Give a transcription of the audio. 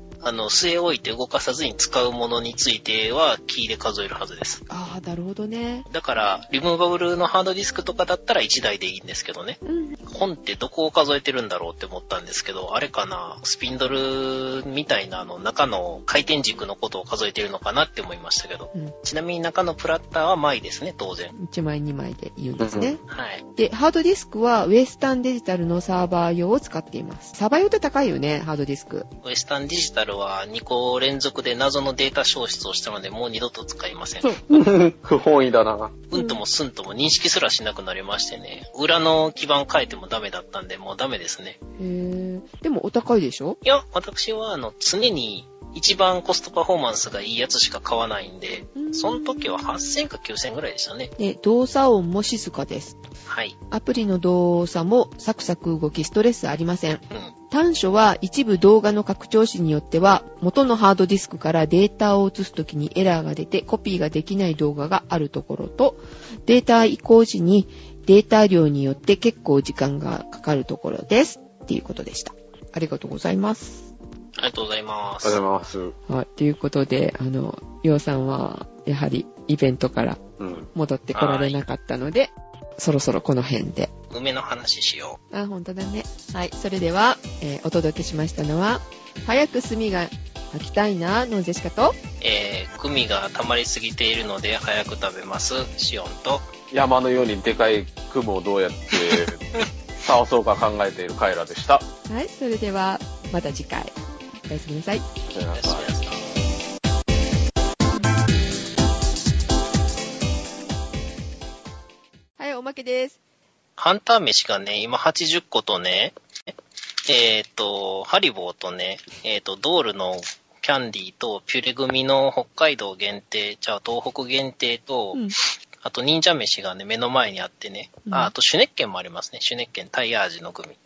あの、据え置いて動かさずに使うものについては、キーで数えるはずです。ああ、なるほどね。だから、リムーバブルのハードディスクとかだったら1台でいいんですけどね。うん。本ってどこを数えてるんだろうって思ったんですけど、あれかな、スピンドルみたいなあの中の回転軸のことを数えてるのかなって思いましたけど、うんちなみに中のプラッターは前ですね、当然。 1枚2枚で言うんですね。はい。で、ハードディスクはウェスタンデジタルのサーバー用を使っています。サーバー用って高いよね、ハードディスク。ウエスタンディジタルは2個連続で謎のデータ消失をしたので、もう二度と使いません。そう不本意だな。うんともすんとも認識すらしなくなりましてね、裏の基板変えてもダメだったんで、もうダメですね。へーでもお高いでしょいや、私は、あの、常に一番コストパフォーマンスがいいやつしか買わないんで、その時は8000か9000ぐらいでしたね。で、動作音も静かです。はい。アプリの動作もサクサク動きストレスありません。うん。短所は一部動画の拡張子によっては元のハードディスクからデータを移すときにエラーが出てコピーができない動画があるところとデータ移行時にデータ量によって結構時間がかかるところですっていうことでした。ありがとうございます。ありがとうございまありがとすう。ございます。はい。ということで、あの、ようさんはやはりイベントからうん。戻ってこられなかったので、そろそろこの辺で。梅の話しよあ、本当だね。はい。それでは、えーお届けしましたのは、早く炭が吐きたいな、のジェシカと、う。えー、グミが溜まりすぎているので早く食べます。シオンと。山のようにでかい雲をどうやって倒そうか考えているカイラでした。はい。それでは、また次回。おやすみなさい。さよおなやすみらなさい。はい、おまけです。ハンター飯がね、今80個とね、えっ、と、ハリボーとね、えっ、と、ドールのキャンディーと、ピュレ組の北海道限定、じゃあ東北限定と、うん。あと忍者飯がね、目の前にあってね、うんあ、あとシュネッケンもありますね。シュネッケンタイヤ味のグミ。